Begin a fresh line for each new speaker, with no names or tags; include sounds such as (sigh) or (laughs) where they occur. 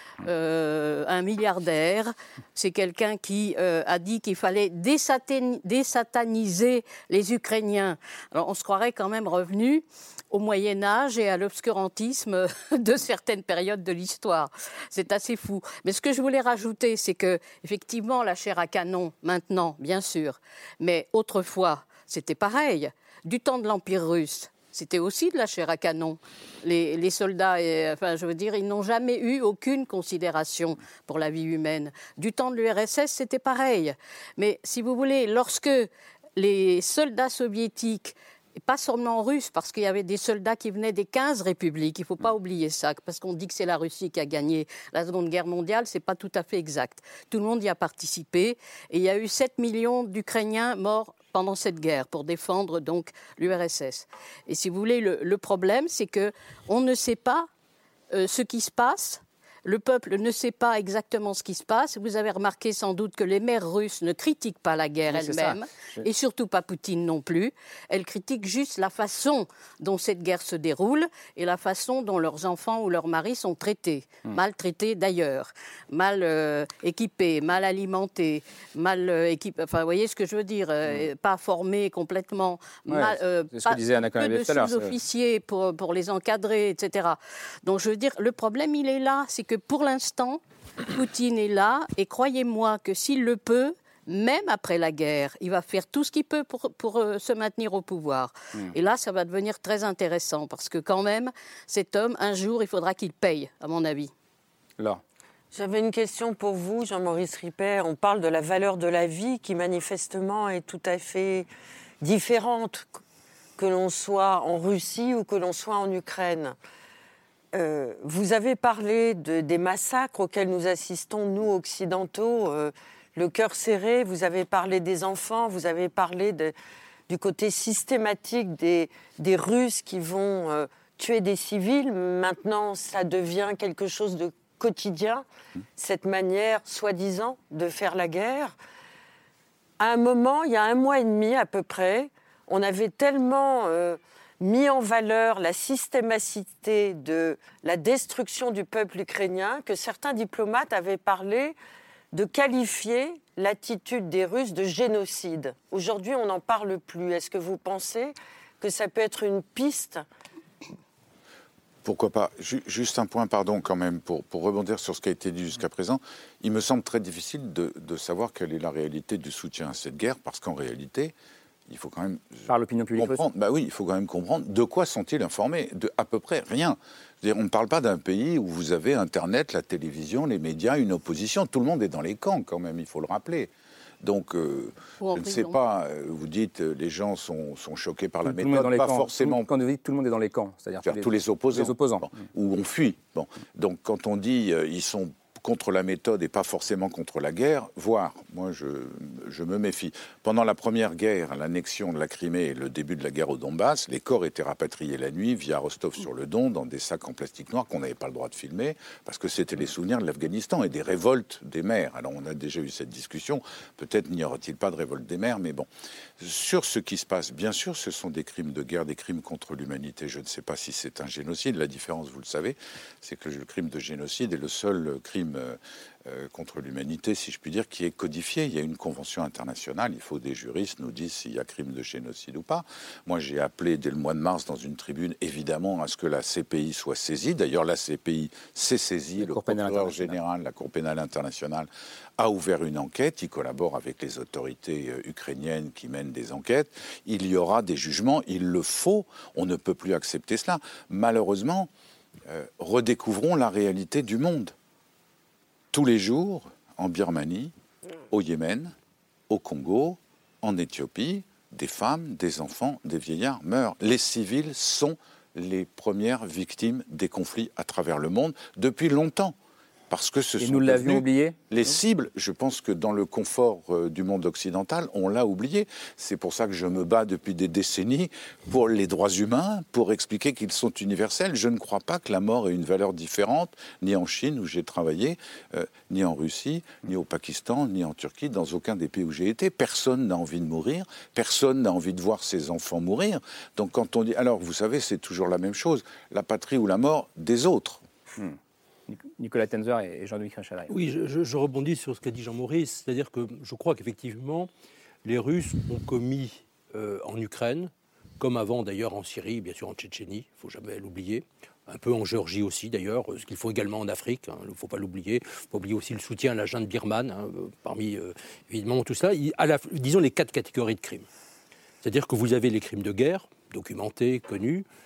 Euh, un milliardaire. C'est quelqu'un qui euh, a dit qu'il fallait désataniser les Ukrainiens. Alors on se croirait quand même revenu au Moyen Âge et à l'obscurantisme (laughs) de certaines périodes de l'histoire. C'est assez fou. Mais ce que je voulais rajouter, c'est que effectivement la chair à canon maintenant, bien sûr, mais autrefois c'était pareil. Du temps de l'Empire russe, c'était aussi de la chair à canon. Les, soldats, enfin, je veux dire, ils n'ont jamais eu aucune considération pour la vie humaine. Du temps de l'URSS, c'était pareil. Mais si vous voulez, lorsque les soldats soviétiques et pas seulement russes, parce qu'il y avait des soldats qui venaient des 15 républiques. Il ne faut pas oublier ça, parce qu'on dit que c'est la Russie qui a gagné la Seconde Guerre mondiale. Ce n'est pas tout à fait exact. Tout le monde y a participé. Et il y a eu 7 millions d'Ukrainiens morts pendant cette guerre pour défendre donc l'URSS. Et si vous voulez, le, problème, c'est que on ne sait pas euh, ce qui se passe le peuple ne sait pas exactement ce qui se passe. Vous avez remarqué sans doute que les mères russes ne critiquent pas la guerre elle-même, et surtout pas Poutine non plus. Elles critiquent juste la façon dont cette guerre se déroule et la façon dont leurs enfants ou leurs maris sont traités, hmm. mal traités d'ailleurs, mal euh, équipés, mal alimentés, mal euh, équipés. Enfin, vous voyez ce que je veux dire euh, hmm. Pas formés complètement,
mal, ce que disait Anna de
sous-officiers pour, pour les encadrer, etc. Donc je veux dire, le problème il est là, c'est que pour l'instant, Poutine est là et croyez-moi que s'il le peut, même après la guerre, il va faire tout ce qu'il peut pour, pour euh, se maintenir au pouvoir. Hmm. Et là, ça va devenir très intéressant parce que quand même, cet homme, un jour, il faudra qu'il paye, à mon avis.
Là.
J'avais une question pour vous, Jean-Maurice Ripper. On parle de la valeur de la vie qui manifestement est tout à fait différente que l'on soit en Russie ou que l'on soit en Ukraine. Euh, vous avez parlé de, des massacres auxquels nous assistons, nous, occidentaux, euh, le cœur serré. Vous avez parlé des enfants, vous avez parlé du côté systématique des, Russes qui vont euh, tuer des civils. Maintenant, ça devient quelque chose de quotidien, cette manière, soi-disant, de faire la guerre. À un moment, il y a un mois et demi à peu près, on avait tellement mis en valeur la systématicité de la destruction du peuple ukrainien que certains diplomates avaient parlé de qualifier l'attitude des Russes de génocide. Aujourd'hui, on n'en parle plus. Est-ce que vous pensez que ça peut être une piste?
Pourquoi pas? Juste un point, pardon, quand même, pour, pour, rebondir sur ce qui a été dit jusqu'à présent. Il me semble très difficile de, de, savoir quelle est la réalité du soutien à cette guerre, parce qu'en réalité, il faut quand même
Par l'opinion publique
comprendre. Bah oui, il faut quand même comprendre de quoi sont-ils informés De à peu près rien. on ne parle pas d'un pays où vous avez Internet, la télévision, les médias, une opposition. Tout le monde est dans les camps, quand même. Il faut le rappeler. Donc, euh, je ne sais pas, euh, vous dites euh, les gens sont, sont choqués par la méthode,
dans les
pas
camps.
forcément.
Quand vous dites tout le monde est dans les camps, c'est-à-dire
tous, tous les, opposants,
les opposants.
Bon, où on fuit. Bon. Donc, quand on dit ils sont contre la méthode et pas forcément contre la guerre, voire, moi je, me méfie. Pendant la première guerre, l'annexion de la Crimée et le début de la guerre au Donbass, les corps étaient rapatriés la nuit via Rostov-sur-le-Don dans des sacs en plastique noir qu'on n'avait pas le droit de filmer parce que c'était les souvenirs de l'Afghanistan et des révoltes des mers. Alors on a déjà eu cette discussion, peut-être n'y aura-t-il pas de révolte des mers, mais bon. Sur ce qui se passe, bien sûr, ce sont des crimes de guerre, des crimes contre l'humanité. Je ne sais pas si c'est un génocide. La différence, vous le savez, c'est que le crime de génocide est le seul crime euh, euh, contre l'humanité, si je puis dire, qui est codifié. Il y a une convention internationale. Il faut des juristes nous disent s'il y a crime de génocide ou pas. Moi, j'ai appelé dès le mois de mars dans une tribune, évidemment, à ce que la CPI soit saisie. D'ailleurs, la CPI s'est saisie. Le procureur général, la Cour pénale internationale, a ouvert une enquête. Il collabore avec les autorités euh, ukrainiennes qui mènent des enquêtes. Il y aura des jugements. Il le faut. On ne peut plus accepter cela. Malheureusement, euh, redécouvrons la réalité du monde tous les jours en Birmanie, au Yémen, au Congo, en Éthiopie, des femmes, des enfants, des vieillards meurent. Les civils sont les premières victimes des conflits à travers le monde depuis longtemps parce que ce
Et
sont
nous l'avions oublié
les cibles. Je pense que dans le confort euh, du monde occidental, on l'a oublié. C'est pour ça que je me bats depuis des décennies pour les droits humains, pour expliquer qu'ils sont universels. Je ne crois pas que la mort ait une valeur différente, ni en Chine où j'ai travaillé, euh, ni en Russie, ni au Pakistan, ni en Turquie, dans aucun des pays où j'ai été. Personne n'a envie de mourir, personne n'a envie de voir ses enfants mourir. Donc quand on dit, alors vous savez, c'est toujours la même chose, la patrie ou la mort des autres.
Hmm. Nicolas Tenzer et Jean-Louis Crinchadry.
Oui, je, rebondis sur ce qu'a dit Jean-Maurice, c'est-à-dire que je crois qu'effectivement, les Russes ont commis euh, en Ukraine, comme avant d'ailleurs en Syrie, bien sûr en Tchétchénie, il faut jamais l'oublier, un peu en Géorgie aussi d'ailleurs, ce qu'il faut également en Afrique, hein, il ne faut pas l'oublier. Il faut oublier aussi le soutien à la junte birmane, hein, parmi euh, évidemment tout cela. Disons les quatre catégories de crimes. C'est-à-dire que vous avez les crimes de guerre, documentés, connus,